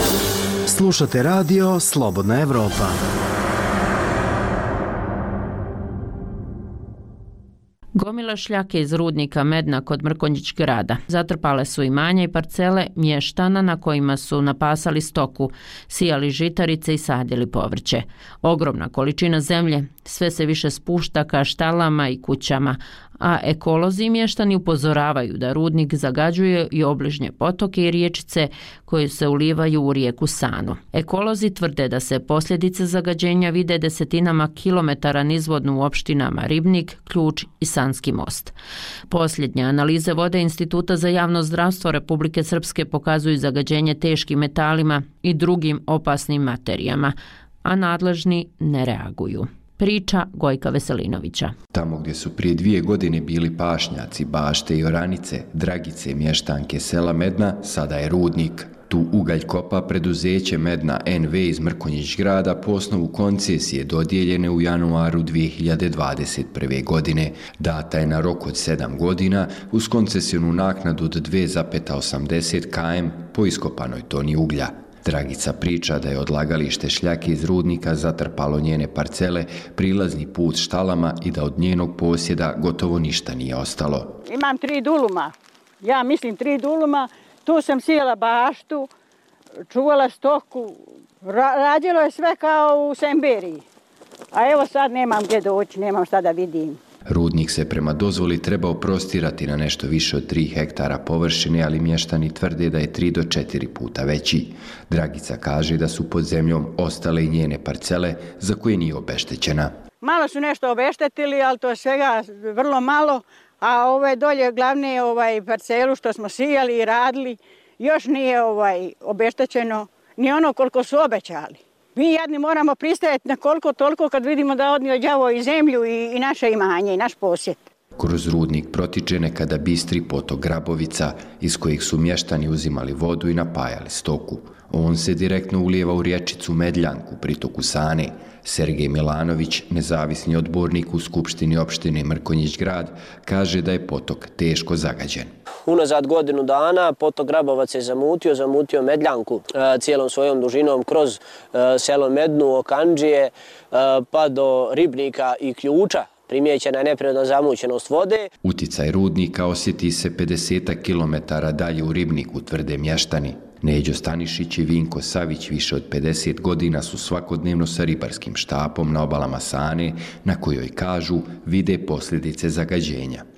Slušate radio Slobodna Evropa. Gomila šljake iz rudnika Medna kod Mrkonjić grada. Zatrpale su imanja i parcele mještana na kojima su napasali stoku, sijali žitarice i sadili povrće. Ogromna količina zemlje sve se više spušta ka štalama i kućama, a ekolozi i mještani upozoravaju da rudnik zagađuje i obližnje potoke i riječice koje se ulivaju u rijeku Sanu. Ekolozi tvrde da se posljedice zagađenja vide desetinama kilometara nizvodnu u opštinama Ribnik, Ključ i Sanski most. Posljednje analize vode Instituta za javno zdravstvo Republike Srpske pokazuju zagađenje teškim metalima i drugim opasnim materijama, a nadležni ne reaguju priča Gojka Veselinovića. Tamo gdje su prije dvije godine bili pašnjaci, bašte i oranice, dragice, mještanke, sela Medna, sada je rudnik. Tu ugalj kopa preduzeće Medna NV iz Mrkonjić grada po osnovu koncesije dodijeljene u januaru 2021. godine. Data je na rok od 7 godina uz koncesijonu naknadu od 2,80 km po iskopanoj toni uglja. Dragica priča da je odlagalište šljake iz rudnika zatrpalo njene parcele, prilazni put štalama i da od njenog posjeda gotovo ništa nije ostalo. Imam tri duluma, ja mislim tri duluma, tu sam sjela baštu, čuvala stoku, ra rađilo je sve kao u Semberiji. A evo sad nemam gdje doći, nemam šta da vidim. Rudnik se prema dozvoli trebao prostirati na nešto više od 3 hektara površine, ali mještani tvrde da je 3 do 4 puta veći. Dragica kaže da su pod zemljom ostale i njene parcele za koje nije obeštećena. Malo su nešto obeštetili, ali to je svega vrlo malo, a ove dolje glavne ovaj parcelu što smo sijali i radili, još nije ovaj obeštećeno ni ono koliko su obećali. Mi jedni moramo pristajati na koliko toliko kad vidimo da odnio đavo i zemlju i, i naše imanje i naš posjet. Kroz rudnik protiče nekada bistri potok Grabovica, iz kojih su mještani uzimali vodu i napajali stoku. On se direktno ulijeva u riječicu Medljanku, pritoku Sane. Sergej Milanović, nezavisni odbornik u Skupštini opštine Mrkonjić grad, kaže da je potok teško zagađen. Unazad godinu dana potok Grabovac je zamutio, zamutio Medljanku e, cijelom svojom dužinom kroz e, selo Mednu, Okanđije, e, pa do Ribnika i Ključa, primijećena je neprirodna zamućenost vode. Uticaj rudnika osjeti se 50 km dalje u Ribniku, tvrde mještani. Neđo Stanišić i Vinko Savić više od 50 godina su svakodnevno sa ribarskim štapom na obalama Sane, na kojoj kažu vide posljedice zagađenja.